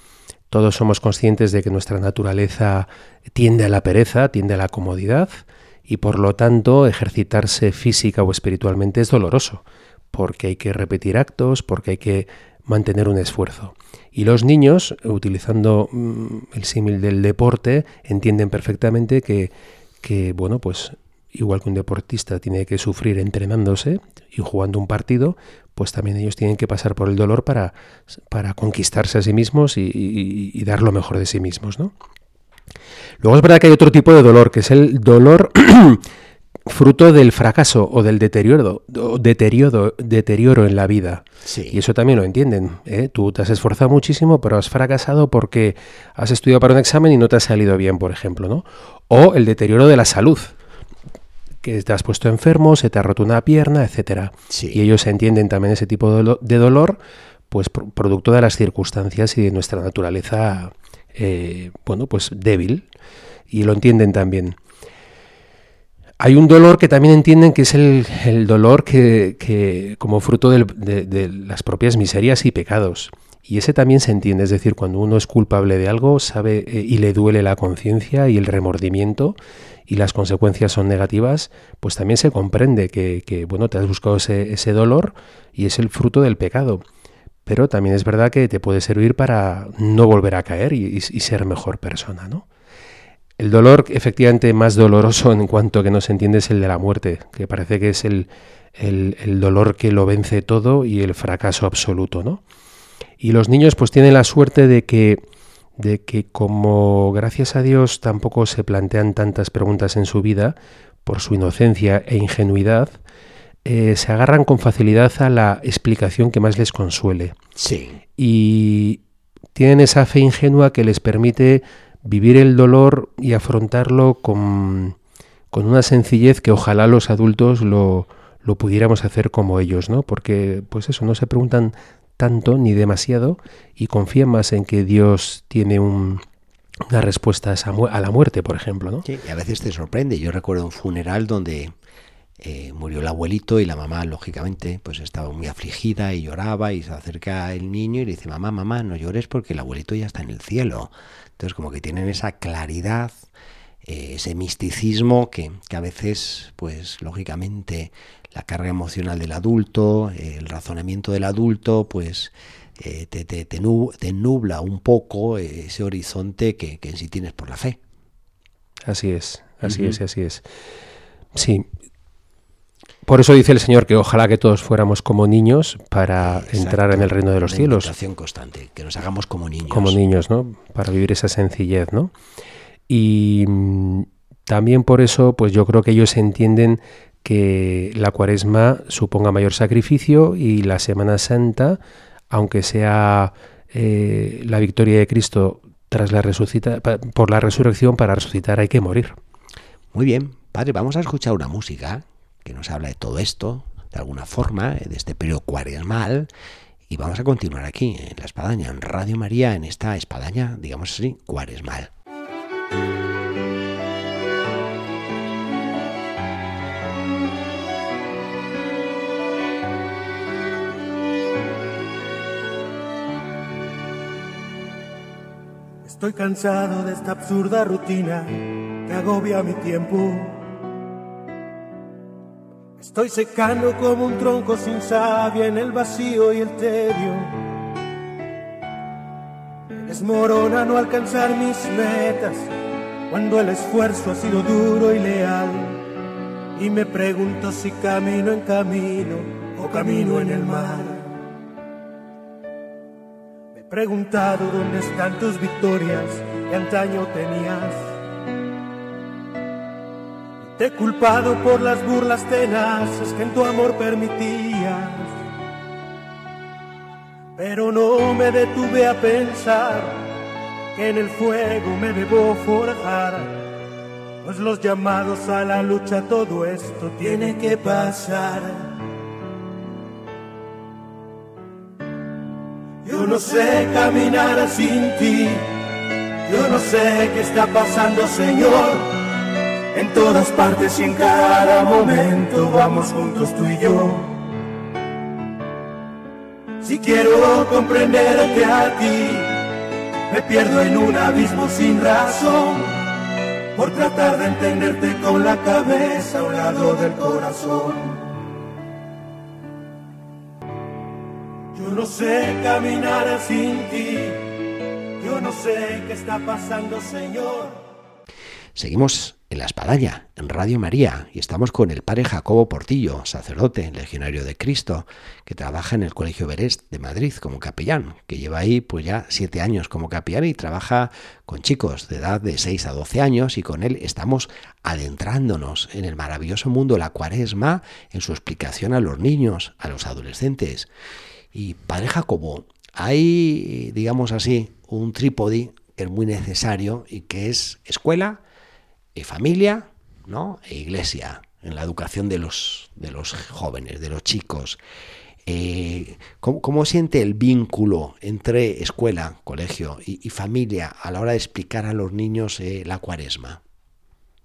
Todos somos conscientes de que nuestra naturaleza tiende a la pereza, tiende a la comodidad, y por lo tanto ejercitarse física o espiritualmente es doloroso, porque hay que repetir actos, porque hay que mantener un esfuerzo. Y los niños, utilizando mm, el símil del deporte, entienden perfectamente que, que, bueno, pues igual que un deportista tiene que sufrir entrenándose y jugando un partido, pues también ellos tienen que pasar por el dolor para, para conquistarse a sí mismos y, dar lo mejor de sí mismos, ¿no? Luego es verdad que hay otro tipo de dolor, que es el dolor fruto del fracaso o del deterioro, deterioro, deterioro en la vida. Y eso también lo entienden. ¿eh? Tú te has esforzado muchísimo, pero has fracasado porque has estudiado para un examen y no te ha salido bien, por ejemplo. ¿no? O el deterioro de la salud que te has puesto enfermo, se te ha roto una pierna, etcétera. Y ellos entienden también ese tipo de, dolor, pues producto de las circunstancias y de nuestra naturaleza eh, bueno, pues débil, y lo entienden también. Hay un dolor que también entienden que es el, dolor que, como fruto de, las propias miserias y pecados. Y ese también se entiende, es decir, cuando uno es culpable de algo, sabe eh, y le duele la conciencia y el remordimiento y las consecuencias son negativas, pues también se comprende que, bueno, te has buscado ese, ese dolor y es el fruto del pecado pero también es verdad que te puede servir para no volver a caer y, ser mejor persona, ¿no? El dolor efectivamente más doloroso en cuanto que no se entiende es el de la muerte, que parece que es el, el, dolor que lo vence todo y el fracaso absoluto, ¿no? Y los niños pues tienen la suerte de que, de que como gracias a Dios tampoco se plantean tantas preguntas en su vida, por su inocencia e ingenuidad, eh, se agarran con facilidad a la explicación que más les consuele. Sí. Y tienen esa fe ingenua que les permite vivir el dolor y afrontarlo con, con una sencillez que ojalá los adultos lo, lo, pudiéramos hacer como ellos, ¿no? Porque, pues eso, no se preguntan tanto ni demasiado y confían más en que Dios tiene un, una respuesta a, la muerte, por ejemplo, ¿no? Sí, y a veces te sorprende. Yo recuerdo un funeral donde eh, murió el abuelito y la mamá, lógicamente, pues estaba muy afligida y lloraba y se acerca el niño y le dice, mamá, mamá, no llores porque el abuelito ya está en el cielo. Entonces como que tienen esa claridad, eh, ese misticismo que, a veces, pues lógicamente, la carga emocional del adulto, el razonamiento del adulto, pues eh, te, te, nubla un poco ese horizonte que, que, en sí tienes por la fe. Así es, así es, así es. Sí, por eso dice el Señor que ojalá que todos fuéramos como niños para entrar en el reino de los cielos. constante, que nos hagamos como niños. Como niños, ¿no? Para vivir esa sencillez, ¿no? Y mm, también por eso, pues yo creo que ellos entienden que la cuaresma suponga mayor sacrificio y la Semana Santa, aunque sea eh, la victoria de Cristo tras la resucita, por la resurrección, para resucitar hay que morir. Muy bien, padre, vamos a escuchar una música que nos habla de todo esto, de alguna forma, de este periodo cuaresmal. Y vamos a continuar aquí, en la espadaña, en Radio María, en esta espadaña, digamos así, cuaresmal. Estoy cansado de esta absurda rutina que agobia mi tiempo Estoy secando como un tronco sin savia en el vacío y el tedio. desmorona no alcanzar mis metas cuando el esfuerzo ha sido duro y leal. Y me pregunto si camino en camino o camino en el mar. Me he preguntado dónde están tus victorias que antaño tenías. Te he culpado por las burlas tenaces que en tu amor permitías. Pero no me detuve a pensar que en el fuego me debo forjar. Pues los llamados a la lucha, todo esto tiene que pasar. Yo no sé caminar sin ti, yo no sé qué está pasando, Señor. En todas partes y en cada momento vamos juntos tú y yo. Si quiero comprenderte a ti, me pierdo en un abismo sin razón por tratar de entenderte con la cabeza a un lado del corazón. Yo no sé caminar sin ti, yo no sé qué está pasando, Señor. Seguimos en La Espadaña, en Radio María, y estamos con el padre Jacobo Portillo, sacerdote, legionario de Cristo, que trabaja en el Colegio Berest de Madrid como capellán, que lleva ahí pues ya siete años como capellán y trabaja con chicos de edad de 6 a 12 años y con él estamos adentrándonos en el maravilloso mundo de la cuaresma, en su explicación a los niños, a los adolescentes. Y padre Jacobo, hay, digamos así, un trípode que es muy necesario y que es escuela, y familia ¿no? e iglesia en la educación de los, de los jóvenes, de los chicos. Eh, ¿cómo, siente el vínculo entre escuela, colegio y, familia a la hora de explicar a los niños eh, la cuaresma?